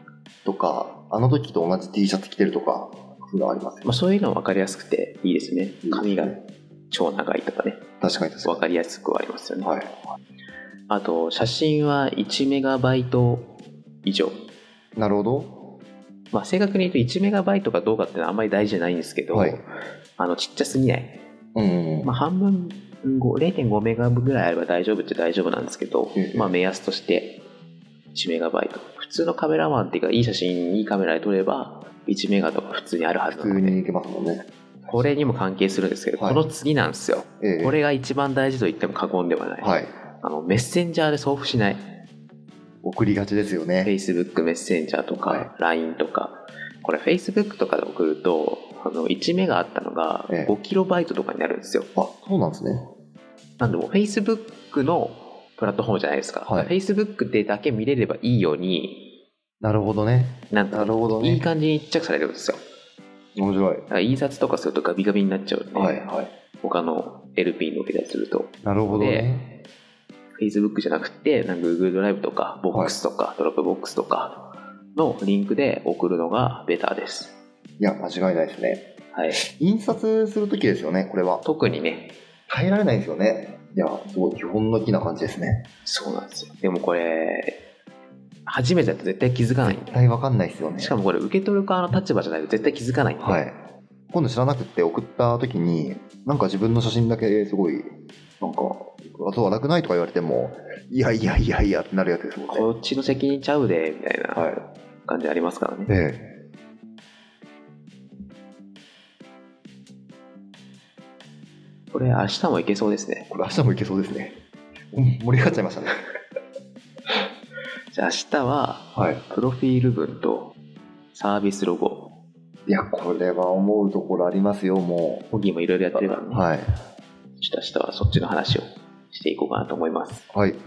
とかあの時と同じ T シャツ着てるとかそういうのありますよまあ、そういうのは分かりやすくていいですねね髪が超長いとかね確かに確か分かりやすくはありますよにね、はいあと写真は1メガバイト以上なるほどまあ正確に言うと1メガバイトかどうかっていうのはあんまり大事じゃないんですけど、はいあのちっちゃすぎない、うんまあ、半分ご0.5メガぐらいあれば大丈夫って大丈夫なんですけど、ええまあ、目安として1メガバイト普通のカメラマンっていうかいい写真いいカメラで撮れば1メガとか普通にあるはず普な通のでにいけますもんねこれにも関係するんですけど、はいこの次なんですよええこれが一番大事と言っても過言ではない、はいあのメッセンジャーで送付しない送りがちですよね Facebook メッセンジャーとはいか LINE とか、これ Facebook とかで送るとあの1メガあったのがええ5キロバイトとかになるんですよあそうなんですねなんでもう Facebook のプラットフォームじゃないですか、はい Facebook でだけ見れればいいようになるほどねなんなかるほどねいい感じに一着されるんですよ面白いだから印刷とかするとガビガビになっちゃうんで、はいはい他の LP に受けたりするとなるほどね Facebook じゃなくてなんか Google ドライブとか Box とか Dropbox とかのリンクで送るのがベターです、いや間違いないですねはい、印刷するときですよねこれは特にね耐えられないですよねいやすごい基本の木な感じですねそうなんですよでもこれ初めてだと絶対気づかない絶対わかんないですよねしかもこれ受け取る側の立場じゃないと絶対気づかないんで、はい今度知らなくって送った時になんか自分の写真だけすごいなんかあとは楽ないとか言われてもいやいやいやいやってなるやつですもんねこっちの責任ちゃうでみたいはない感じありますからね、えこれ明日もいけそうですねえこれ明日もいけそうですねうん盛り上がっちゃいましたねじゃあ明日ははいプロフィール文とサービスロゴいやこれは思うところありますよもホギーもいろいろやってるからうね、はいちょっと明日はそっちの話をしていこうかなと思いますはいで